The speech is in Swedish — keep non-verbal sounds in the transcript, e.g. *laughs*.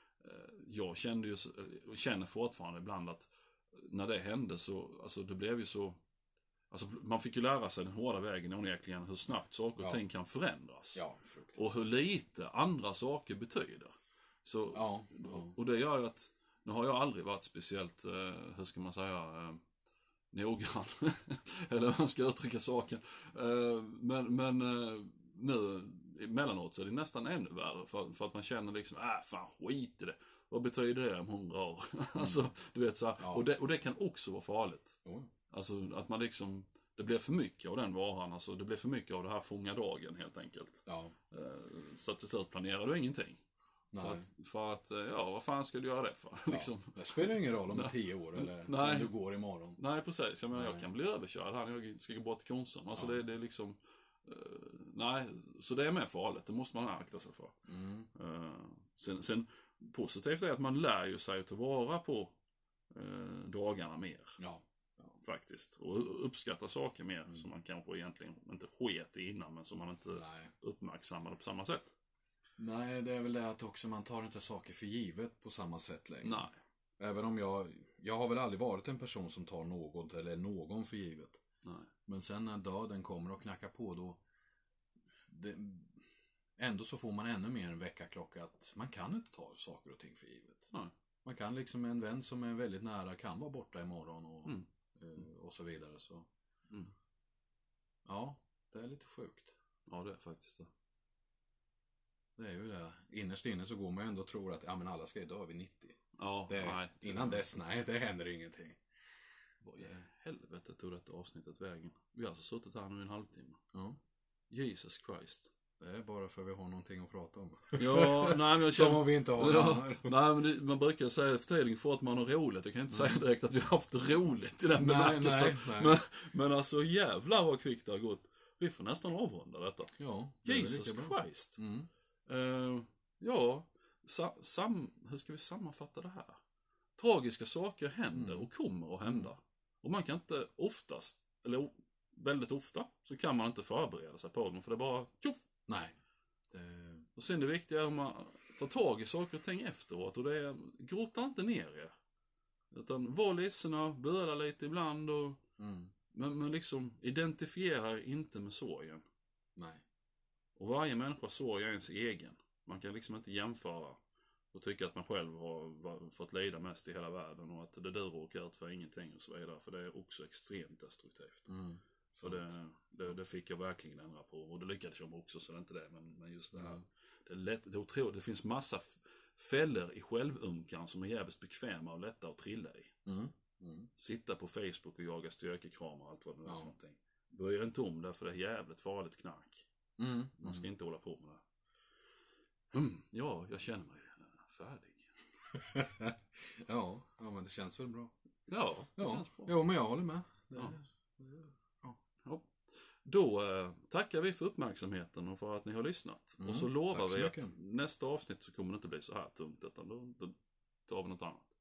eh, jag kände ju, och känner fortfarande ibland att när det hände så, alltså det blev ju så... Alltså man fick ju lära sig den hårda vägen onekligen hur snabbt saker och Ja. ting kan förändras. Ja. Och hur lite andra saker betyder. Så, Ja, ja. Och det gör ju att, nu har jag aldrig varit speciellt, eh, hur ska man säga, eh, noggrann. *laughs* Eller hur man ska uttrycka saken. Eh, men men eh, nu, emellanåt så är det nästan ännu värre. För, för att man känner liksom, äh fan skit i det. Vad betyder det om hundra år? *laughs* alltså, du vet så här. Ja. Och, det, och det kan också vara farligt. Jo. Alltså att man liksom, det blir för mycket av den varan. Alltså det blir för mycket av det här fånga dagen helt enkelt. Ja. Eh, Så till slut planerar du ingenting. För Nej. att, för att, eh, ja vad fan ska du göra det för? *laughs* liksom. Ja. Det spelar ingen roll om det är tio år eller Nej. om du går imorgon. Nej precis, jag menar jag Nej. kan bli överkörd här när jag ska gå bort till Konsum. Alltså Ja. det, det är liksom, eh, nej, så det är med farligt, det måste man akta sig för. Mm. Eh, sen, sen positivt är att man lär ju sig att ta vara på eh, dagarna mer. Ja. Faktiskt. Och uppskatta saker mer Mm. som man kanske egentligen inte sket i innan men som man inte Nej. uppmärksammade på samma sätt. Nej, det är väl det att också man tar inte saker för givet på samma sätt längre. Nej. Även om jag, jag har väl aldrig varit en person som tar något eller någon för givet. Nej. Men sen när döden kommer och knackar på då det, Ändå så får man ännu mer en väckarklocka att man kan inte ta saker och ting för givet. Nej. Man kan liksom, en vän som är väldigt nära kan vara borta imorgon och Mm. eh, och så vidare. Så Mm. ja, det är lite sjukt. Ja, det är faktiskt det. Det är ju det. Innerst inne så går man ju ändå och tror att ja, men alla ska ju dö vid 90. Ja, Det, nej. innan dess, nej, det händer ingenting. Vad i helvete tog detta avsnittet vägen? Vi har alltså suttit här nu i en halvtimme. Ja, Jesus Christ. det är bara för att vi har någonting att prata om. Ja, nej men jag *laughs* Som känner... om vi inte har Ja, nej men det, man brukar säga för för att man har roligt. Jag kan inte säga direkt att vi har haft roligt i den bemärkelsen. Men, men alltså jävlar vad kvickt det har gått. Vi får nästan avrunda detta. Ja, det Jesus. Christ. Mm. Eh, ja, sa, sam, hur ska vi sammanfatta det här? Tragiska saker händer Mm. och kommer att hända. Och man kan inte oftast, eller väldigt ofta, så kan man inte förbereda sig på dem. För det är bara tjoff! Nej. Det, Och sen det viktiga är att man tar tag i saker och ting efteråt. Och det är, grotta inte ner er. Utan var ledsna, böla lite ibland och mm. men, men liksom identifiera er inte med sorgen. Nej. Och varje människas sorg är ens egen. Man kan liksom inte jämföra och tycka att man själv har fått lida mest i hela världen och att det du råkar ut för är ingenting och så vidare. För det är också extremt destruktivt. Mm. Så det, det, det fick jag verkligen ändra på och det lyckades jag med också så det är inte det. Men, men just det här. Mm. Det, är lätt, det, är otroligt, det finns massa fällor i självömkan som är jävligt bekväma och lätta att trilla i. Mm. Mm. Sitta på Facebook och jaga styrkekramar och allt vad det nu är Ja. för någonting. Er inte om det för det är jävligt farligt knark. Mm. Man ska inte hålla på med det. Hmm, ja, jag känner mig eh, färdig. *laughs* ja, ja, men det känns väl bra. Ja, det Ja, känns bra. jo, men jag håller med. Ja. ja. Ja. Då eh, tackar vi för uppmärksamheten och för att ni har lyssnat. Mm, och så lovar tack så vi att nästa avsnitt så kommer det inte bli så här tungt. Utan då, då tar vi något annat